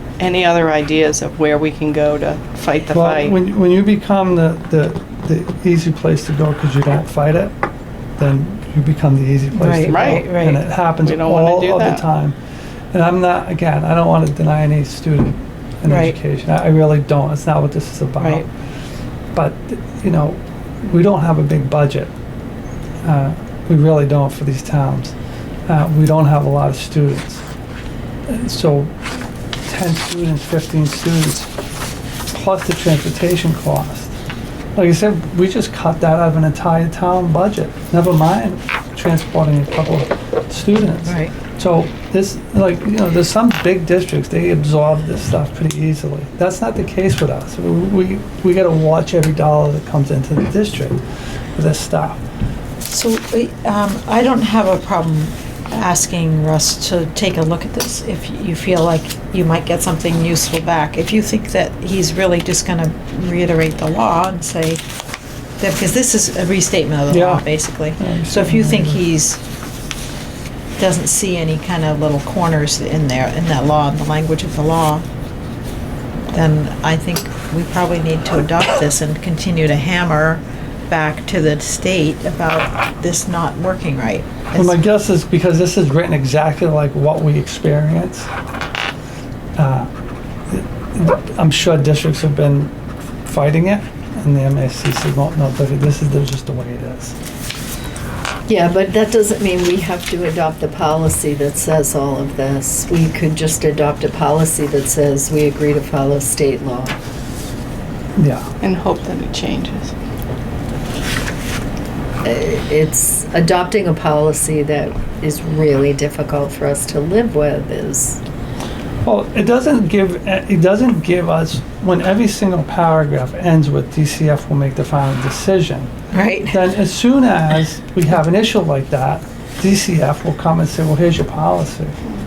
any other ideas of where we can go to fight the well, fight? when, when you become the, the, the easy place to go because you don't fight it, then you become the easy place to Right, go. right, And right. it happens We don't wanna all do of the that. time. And I'm not, again, I don't want to deny any student an Right. education. I I really don't. It's not what this is about. Right. But, you know, we don't have a big budget. Uh, We really don't for these towns. Uh, We don't have a lot of students. And So 10 students, 15 students, plus the transportation cost. Like I said, we just cut that out of an entire town budget, never mind transporting a couple of students. Right. So this, like, you know, there's some big districts, they absorb this stuff pretty easily. That's not the case with us. We, we gotta watch every dollar that comes into the district for this stuff. So um, I don't have a problem asking Russ to take a look at this if you feel like you might get something useful back. If you think that he's really just going to reiterate the law and say, that because this is a restatement of the Yeah. law, basically. Yeah, So if you think he's, doesn't see any kind of little corners in there, in that law, in the language of the law, then I think we probably need to adopt this and continue to hammer back to the state about this not working right. And my guess is because this is written exactly like what we experience, uh, I'm sure districts have been fighting it, and the MASC said, "Well, no, look, this is just the way it is." Yeah, but that doesn't mean we have to adopt a policy that says all of this. We could just adopt a policy that says we agree to follow state law. Yeah, And hope that it changes. Uh, It's adopting a policy that is really difficult for us to live with is, well, it doesn't give, it doesn't give us, when every single paragraph ends with DCF will make the final decision, Right? then as soon as we have an issue like that, DCF will come and say, well, here's your policy.